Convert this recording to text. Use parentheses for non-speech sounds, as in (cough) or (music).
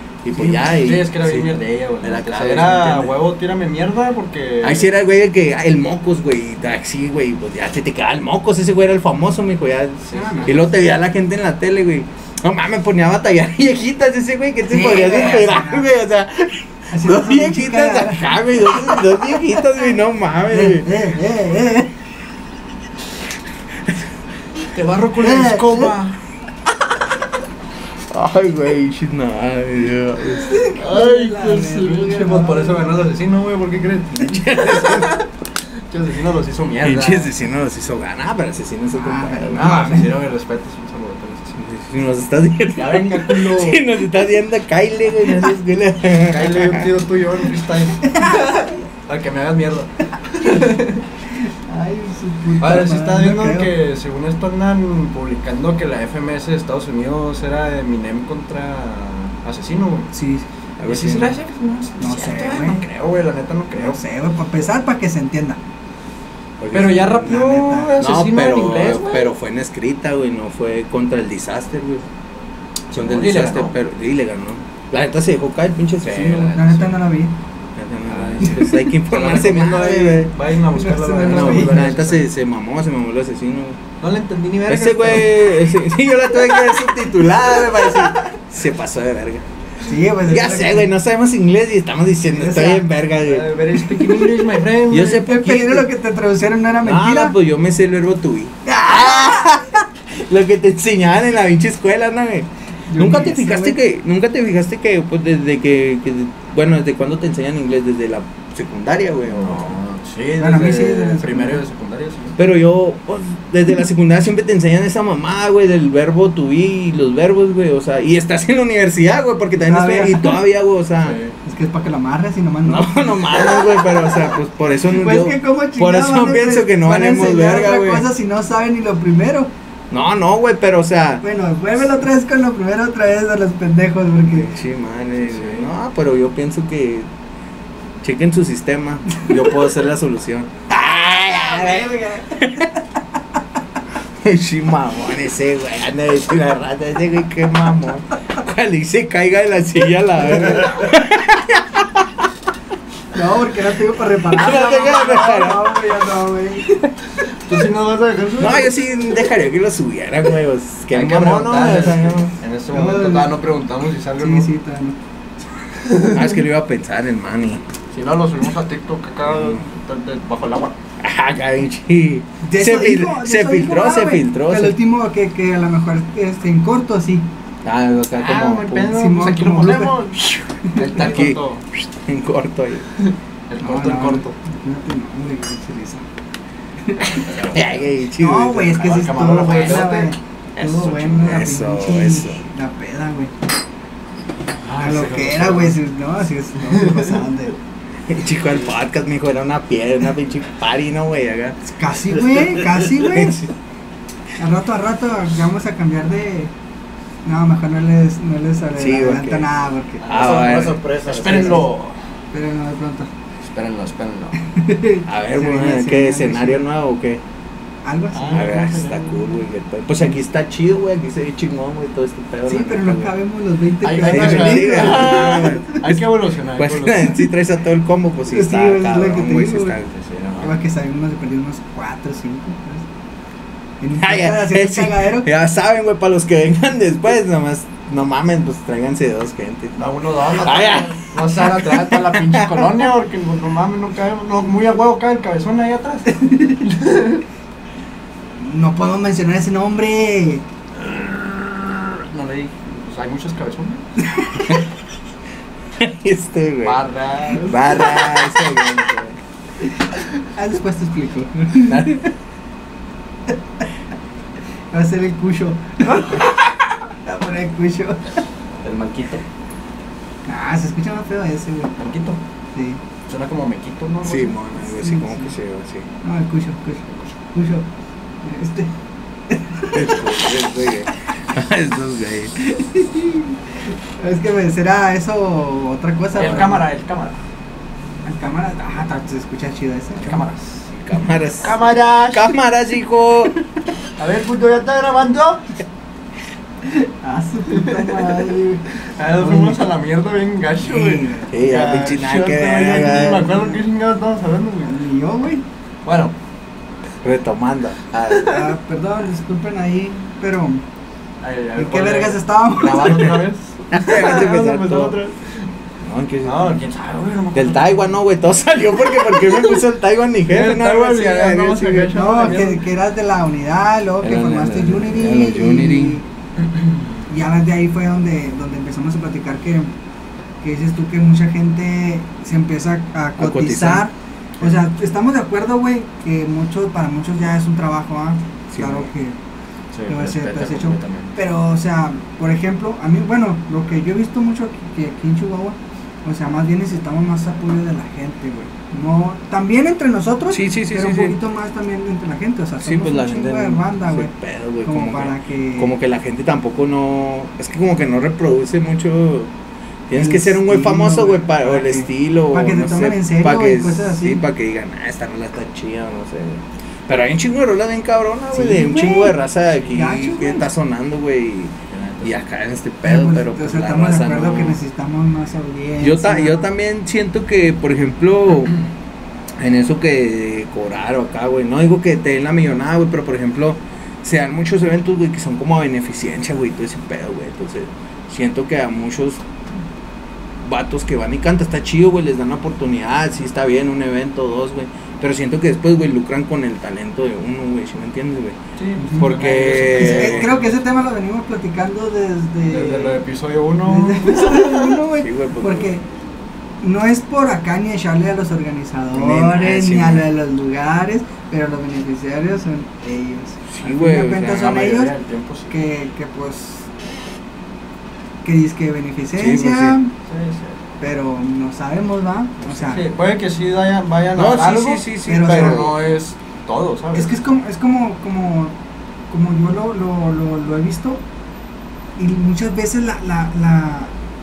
Y pues Sí, ya, y, Sí, es que era bien sí. mierdella, güey. Era clave, huevo, tírame mierda porque. Ahí sí era el güey de que, ah, el mocos, güey, sí, güey, pues ya se te quedaba el mocos, ese güey era el famoso, mijo, ya. Sí. Y luego te veía la gente en la tele, güey. No mames, ponía a batallar (laughs) viejitas ese güey, que te güey, esperar, o sea, güey, o sea. Así Dos viejitas acá, güey. Dos, dos viejitas, güey. No mames, güey. eh, eh, eh. Te barro con la escoba. Ay, güey, shit, no. Ay, Dios. Ay, La pues, pues por eso ganó el asesino, güey, ¿por qué crees? (laughs) Pinche asesino los hizo mierda. Pinche asesino los hizo ganar, pero asesino es otro Ah, no, me un saludo a todos. Si nos estás viendo. Ya venga, culo. (laughs) Si nos estás viendo, Kyle, güey. No seas güey. Cállate un tiro tuyo en freestyle. (laughs) Para que me hagas mierda. Ay, su puta estás no viendo que según esto andan publicando que la FMS de Estados Unidos era Eminem contra asesino, güey. Sí, A ver ¿Sí si será ese? No, No sé, güey. No creo, güey, la neta no creo. no sé, güey, para empezar, para que se entienda. Pero ya rapeó. No, asesino en pero, inglés, güey. pero fue en escrita, güey. No fue contra el disaster, güey. Son del ganó. pero y le ganó. La neta se dejó caer, pinche Sí, asesino. la güey. La neta no la vi. Pues hay que informarse más, güey. Vayan a buscarla. No, la neta se, se mamó, se mamó el asesino. No le entendí ni verga. Ese güey, sí, yo la tuve que ver subtitulada, güey, se pasó de verga. Sí, pues. Ya sé, güey, no sabemos inglés y estamos diciendo, estoy en verga, güey. Very speaking English, my friend. Yo sé ¿Qué peligro lo que te traducieron no era mentira? Ah, pues yo me sé el verbo to be. (laughs) (laughs) Lo que te enseñaban en la pinche escuela, ¿no, güey? ¿Nunca te fijaste que, nunca te fijaste que, pues, desde que, que- bueno, desde cuándo te enseñan inglés? Desde la secundaria, güey. ¿o no? Sí, Bueno, a mí desde sí, desde la primero secundaria. de secundaria, sí. Pero yo, pues, desde la secundaria siempre te enseñan esa mamada, güey, del verbo to be y los verbos, güey, o sea, y estás en la universidad, güey, porque también Todavía. estoy, y todavía, güey, o sea, Sí. Es que es para que la amarres y nomás no. no, no mames, güey, pero, o sea, pues, por eso no, Pues yo, que como por eso pienso que no van a verga, otra güey. cosa si no saben ni lo primero. No, no, güey, pero, o sea, Bueno, vuélvelo otra vez con lo primero otra vez a los pendejos porque Sí, madre, Sí. güey. No, pero yo pienso que chequen su sistema. Yo puedo ser la solución. (laughs) (laughs) Sí, mamón, ese güey. Anda de la rata, ese güey, qué mamón. Y se caiga de la silla la verga. (laughs) no, porque no tengo para reparar. No tengo para reparar. No, güey, ya no, güey. ¿Tú sí no vas a dejar subir? No, yo sí dejaría que lo subieran, güey. pues, Que Hay que mamón, ¿no? O sea, no. En este No, momento no. todavía no preguntamos si sale o Sí, no. sí, todavía no. Ah, es que lo iba a pensar en el mani. Si no, lo subimos a TikTok acá de- de- bajo el agua. Ah, Se, fil- dijo, se filtró, dijo, ah, se güey, filtró. El último que, que a lo mejor este, en corto, sí. Ah, o sea, Ah, como pedo, Simón, pues aquí lo como ponemos. El tal Aquí. corto. en corto ahí. El No, corto, el no, corto. imagínate, no, (laughs) No, güey, es que sí el estuvo buena, güey. Eso, Estuvo buena la eso, pinche- eso. La peda, güey. Ah, A lo que era, güey. si- No, así es. No, se pasaban de. (laughs) El chico del podcast, mijo, era una piedra, una pinche party, ¿no, güey? Acá. Casi, güey, casi, (laughs) güey. A rato a rato vamos a cambiar de. No, mejor no les, no les Sí, adelanto porque- nada porque. Ah, Sorpresa, bueno. sorpresa. Espérenlo. No de pronto. Espérenlo, espérenlo. (laughs) A ver, güey, se ¿qué escenario sí. nuevo o qué? Algo así. Ah, A ver, está cool, güey. Pues aquí está chido, güey, aquí se ve chingón, güey, todo este pedo. Sí, pero no cabemos los 20 Hay, que hay, sí, sí, hay que evolucionar. Pues si (laughs) traes a todo el combo, pues sí, Sí, está cabrón, güey, sí digo, está. Sí. Iba que salimos de perder unos 4 o 5. En ya, sí, ya saben, güey, para los que vengan después, nomás, no mamen, pues tráiganse dos gente. Da uno, dos, no, no se van a traer hasta la pinche colonia porque no, no mames, no caemos. No, muy a huevo cae el cabezón ahí atrás. No podemos mencionar ese nombre. No le dije, pues hay muchos cabezones. (laughs) Este, güey. Barras. Barra, ese, (laughs) güey. Ah, después te explico. Va a ser el cucho. (laughs) A poner el cucho. El manquito. Ah, se escucha más feo ese, güey. Manquito. Sí. Suena como mequito, ¿no? Sí, mona, güey, así Sí, como sí. que se ve así. No, el cucho, cucho. Cucho. Este. Estos. (laughs) Es que me será eso otra cosa. El cámara, el cámara. El cámara. Ah, ta- se escucha chido ese. Cámaras. Cámaras. Cámaras. Cámaras, hijo. A ver, puto, ¿ya está grabando? (laughs) Ah, su puta madre. güey. (laughs) Ah, nos fuimos a la mierda bien gacho, güey. Sí, ya, pinche nada que ver, Ni me acuerdo qué chingados estábamos hablando, güey. Ni yo, güey. Bueno, Retomando. Ah, (laughs) Ah, perdón, disculpen ahí, pero. ahí, ahí ¿En qué vergas estábamos? ¿Grabar otra vez? No, quién sabe, güey. no me Del. Taiwán, no, güey. Todo salió porque, porque me puso el Taiwán ni jefe, no, echando No, que, eras de la unidad, luego que formaste Unity. Unity. Y ya de ahí fue donde, donde empezamos a platicar que, que dices tú que mucha gente se empieza a cotizar, cotizar. O sea, estamos de acuerdo, güey, que mucho, para muchos ya es un trabajo, ¿ah? Sí, claro que Sí, que show. completamente. Pero, o sea, por ejemplo, a mí, bueno, lo que yo he visto mucho que aquí en Chihuahua, o sea, más bien necesitamos más apoyo de la gente, güey. No, también entre nosotros, Sí, sí, sí, pero sí, un sí. poquito más también entre la gente, o sea, Sí, somos pues un la gente. de banda, sí, güey. Como, como, para que, que... como que la gente tampoco no. Es que como que no reproduce mucho. Tienes que ser un güey famoso, güey, para, o para el que- estilo. para que o te no tomen sé, en serio para que, cosas así. Sí, para que digan, ah, esta rola está chida, no sé. Pero hay un chingo de rolas bien cabrona, güey, Sí, de un chingo de raza aquí Gacho, que está sonando, güey. Y- acá en este pedo, pues, pero pues la raza no. que necesitamos más audiencia. Yo, ta- yo también siento que, por ejemplo, (clears throat) en eso que cobrar o acá, güey, no digo que te den la millonada, güey, pero por ejemplo, se dan muchos eventos, güey, que son como a beneficencia, güey, todo ese pedo, güey. Entonces, siento que a muchos vatos que van y cantan, está chido, güey, les dan la oportunidad, sí está bien, un evento, dos, güey. Pero siento que después, güey, lucran con el talento de uno, güey, ¿sí me entiendes, güey? Sí, Porque- Eh, creo que ese tema lo venimos platicando desde... Desde el episodio 1. (laughs) desde el episodio uno, güey. Sí, güey, pues, Porque no es por acá ni echarle a los organizadores sí, ni a güey. los lugares, pero los beneficiarios son ellos. Sí, Al güey, de o sea, son ellos tiempo, sí. que, que pues que dice que beneficencia, Sí, pues, Sí, sí. Pero no sabemos, ¿va? O sea, Sí, puede que sí vayan, vayan No, a sí, algo, sí, sí, sí, pero, no es todo, ¿sabes? es que es como es como como como yo lo, lo, lo, lo he visto y muchas veces la, la, la